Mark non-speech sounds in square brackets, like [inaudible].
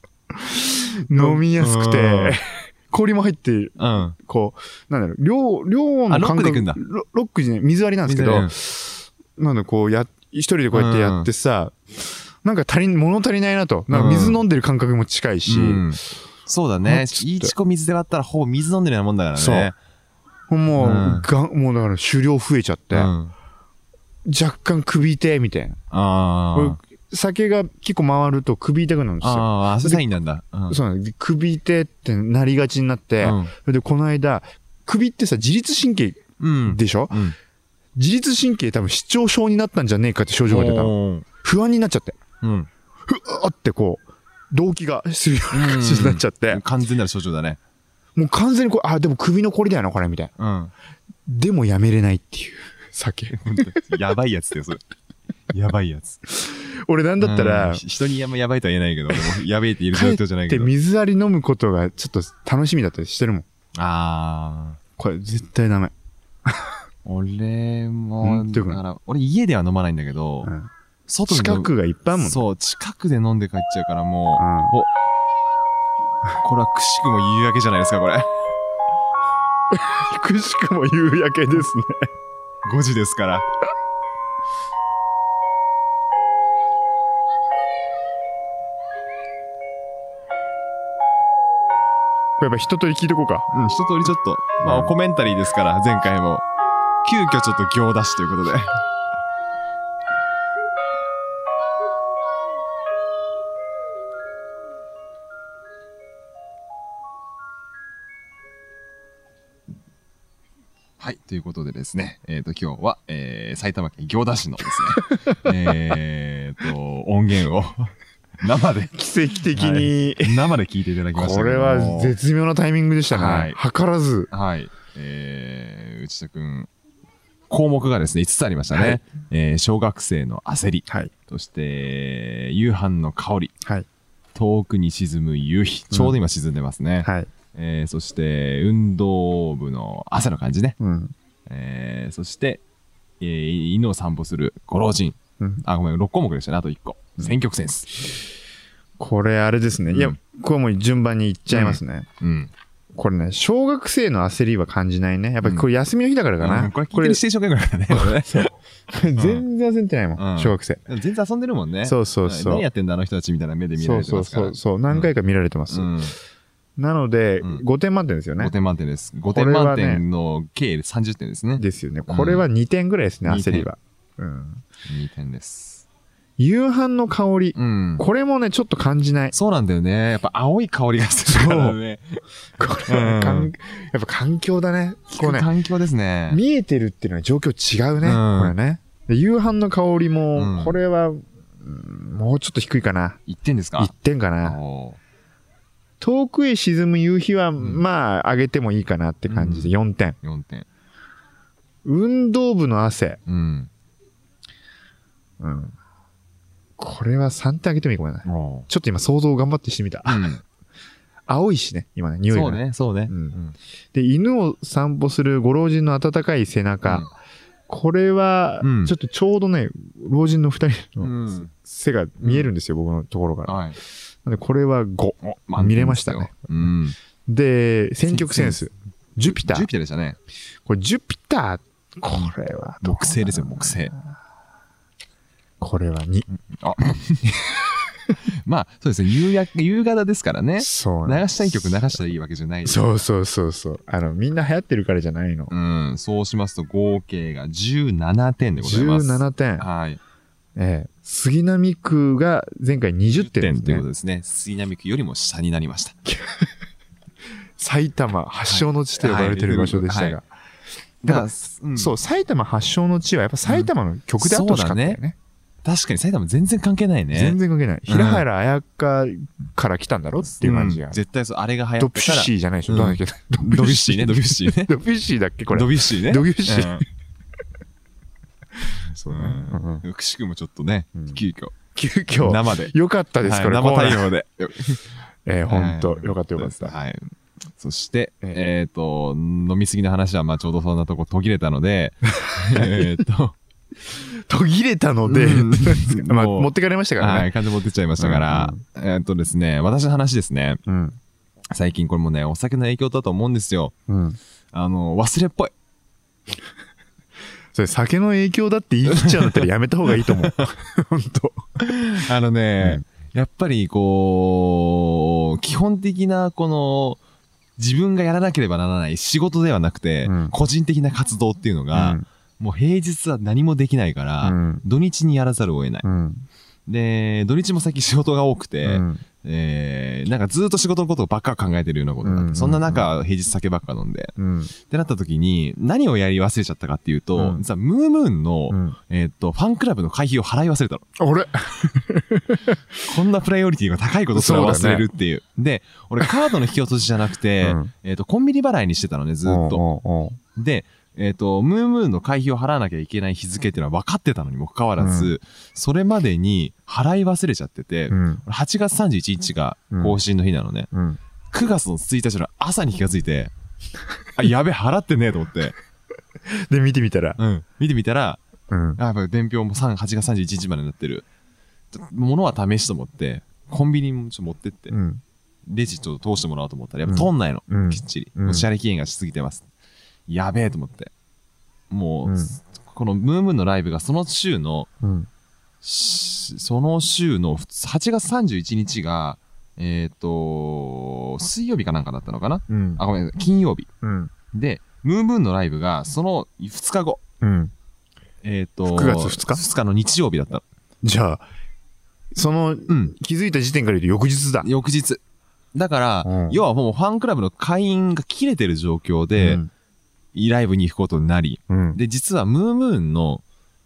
の。飲みやすくうんて、 [laughs] 氷も入って、うんこう、なんだろう、量、量あのロッ感クでいく覚んだロロックじゃない、水割りなんですけど、なんだこうや、一人でこうやってやってさ、なんか足りん、物足りないなと。なんか水飲んでる感覚も近いし、うんそうだもねうちょっといいチコ水で割ったらほぼ水飲んでるようなもんだからねそうもう、うんがもうだから狩猟増えちゃって、うん若干首痛いみたいな。あーこれ酒が結構回ると首痛くなるんですよ。あーあそういうサインなんだうんそうなんです。首痛ってなりがちになって、うんそれで、この間、首ってさ、自律神経うんでしょ、うん自律神経多分失調症になったんじゃねえかって症状が出たの。おー不安になっちゃって、うんふわーってこう、動悸がするような感じになっちゃって、完全なる症状だねもう完全にこう、あ、でも首のこれだよな、これ、みたいな。うんでもやめれないっていう、酒。やばいやつだよそれやばいやつ俺なんだったら、うんひ人にあんまやばいとは言えないけど俺もやべえって言える状況じゃないで、けど水割り飲むことがちょっと楽しみだったりしてるもん。ああこれ絶対ダメ。俺うもんだから俺家では飲まないんだけどうん外で飲む近くがいっぱいあるもんね。そう近くで飲んで帰っちゃうからもう、うんおこれはくしくも言い訳じゃないですかこれくしくも夕焼けですね。 5時ですから [laughs] これやっぱ一通り聞いとこうか。うん一通りちょっとまあ、うんコメンタリーですから前回も急遽ちょっと行出しということではい。ということでですね、えっ、と、今日は、えー、埼玉県行田市のです [laughs] ね、えっと、音源を生で、奇跡的に、生で聞いていただきましたこけれどもは絶妙なタイミングでしたね。はい計らず。はい。えー、内田くん、項目がですね、5つありましたね。はいえー小学生の焦り、はい。そして、夕飯の香り、はい。遠くに沈む夕日、ちょうど今沈んでますね。はい。えー、そして、運動部の汗の感じね。うん。えー、そして、えー犬を散歩するご老人。うんあ、ごめん、6項目でしたね、あと1個。選曲センス。これあれですね。いやうん、これもう順番にいっちゃいますね。うん。これね、小学生の焦りは感じないね。やっぱりこれ休みの日だからかな。うんこれ聞いてるステーションぐらいだね。こ [laughs] れね全然焦ってないもん、うん小学生。全然遊んでるもんね。そうそうそう何やってんだ、あの人たちみたいな目で見そらうれてそまうすかそらう。そう。何回か見られてます。うんなので、うん5点満点ですよね5。点満点です。5れ点はね満点の計30点ですね。ですよね。これは2点ぐらいですね、うん焦りは。うん。 2点です。夕飯の香り。うん。これもね、ちょっと感じない。そうなんだよね。やっぱ青い香りがするからね。これはね、かうんんやっぱ環境だね。ここううね、環境ですね。見えてるっていうのは状況違うね、うんこれね。で夕飯の香りうもん、これは、うんもうちょっと低いかな。 1点です1か点かな。おー遠くへ沈む夕日は、んまあ、上げてもいいかなって感じで4点。 4点。運動部の汗。うん。うんこれは3点あげてもいいかもね。もちょっと今想像を頑張ってしてみた。う。うん。青いしね、今ね、匂いそがうね。ね、そうね。ううんん。で、犬を散歩するご老人の温かい背中。うんこれはう、んちょっとちょうどね、老人の2人うのん。背が見えるんですよ、僕のところから。はい。なんで、これは5。お見れましたね。満点ですよで、選曲センス。ジュピタうん。ジューピ。ターでしたね。これ、ジュピター。これは、木星ですよ、木星。これは2。あまあ、そうですね。夕焼夕方ですからね。そうなん流でしたい曲流したらいいわけじゃない。す。そうそうそうそう。あの、みんな流行ってるからじゃないの。うん。そうしますと、合計が17点でございます。 17点。はい。ええ。杉並区が前回20点というこでとすね。ですね。杉並区よりも下になりました。埼玉発祥の地と呼ばれてる場所でしたはいはが。だからだからうんそう、埼玉発祥の地はやっぱ埼玉の曲であってほしかったようんそうだね。確かに埼玉全然関係ないね。全然関係ない。平原綾香から来たんだろっていう感じがん。絶対そう、あれが流行ドったビュッから。シーじゃないでしょ。うんどうだっけドビュッシーね、ドビュッシーね。ドビュッシーだっけこれド。ビュッシーね。ドビュッシーうん。 [laughs] そうねうんうくしくもちょっとねうん、急遽、急遽。生で。よかったです、これ。はい生対応。応で。えー、ほんとは。いよかったよかった。はい。そして、ええっ、と、飲みすぎの話は、まあ、ちょうどそんなとこ途切れたの [laughs] で、えっと、 [laughs] 途切れたので、うん [laughs] まあ、もう持ってかれましたからはねい、。完全持ってっちゃいましたから、えっ、とですね、私の話ですね、うん。最近これもね、お酒の影響だと思うんですよ。うん。あの、忘れっぽい。それ、酒の影響だって言い切っちゃうんだったらやめた方がいいと思う。 [laughs] ほんと。あのね、やっぱりこう、基本的なこの、自分がやらなければならない仕事ではなくて、うん個人的な活動っていうのが、もう平日は何もできないから、うん土日にやらざるを得ない。うん。で、土日も先仕事が多くて、うんえー、なんかずっと仕事のことばっか考えてるようなことになって、うんそんな中、平日酒ばっか飲んで、うん。ってなった時に、何をやり忘れちゃったかっていうと、うん実はムームーンの、うんえーっと、ファンクラブの会費を払い忘れたの。俺こんなプライオリティが高いことすら忘れるっていう。で、俺カードの引き落としじゃなくて、うんえーっと、コンビニ払いにしてたのね、ずーっと。おうおうおうで、えっ、と、ムームーンの会費を払わなきゃいけない日付っていうのは分かってたのにもかかわらず、うそれまでに払い忘れちゃってて、うん。 8月31日が更新の日なのね。うん。 9月の1日の朝に気がついて、あ、やべ、払ってねえと思って。で、見てみたら。うん。見てみたら、うん。あ、やっぱ伝票も3、8月31日までになってる。ちょ物は試しと思って、コンビニもちょっと持ってって、うん。レジちょっと通してもらおうと思ったら、やっぱ通んないの。うんきっちり。うんお支払い期限がしすぎてます。やべえと思って。もう、うんこのムームーンのライブがその週の、うん。しその週の8月31日が、えっ、と、水曜日かなんかだったのかなうんあ、ごめんなさい、金曜日。うん。で、ムームーンのライブがその2日後、うん。えっ、と、 9月2日 ?2 日の日曜日だったの。じゃあ、その、うん。気づいた時点から言うと翌日だ。翌日。だから、うん要はもうファンクラブの会員が切れてる状況で、うんライブに行くことになり、うん。で、実はムームーンの、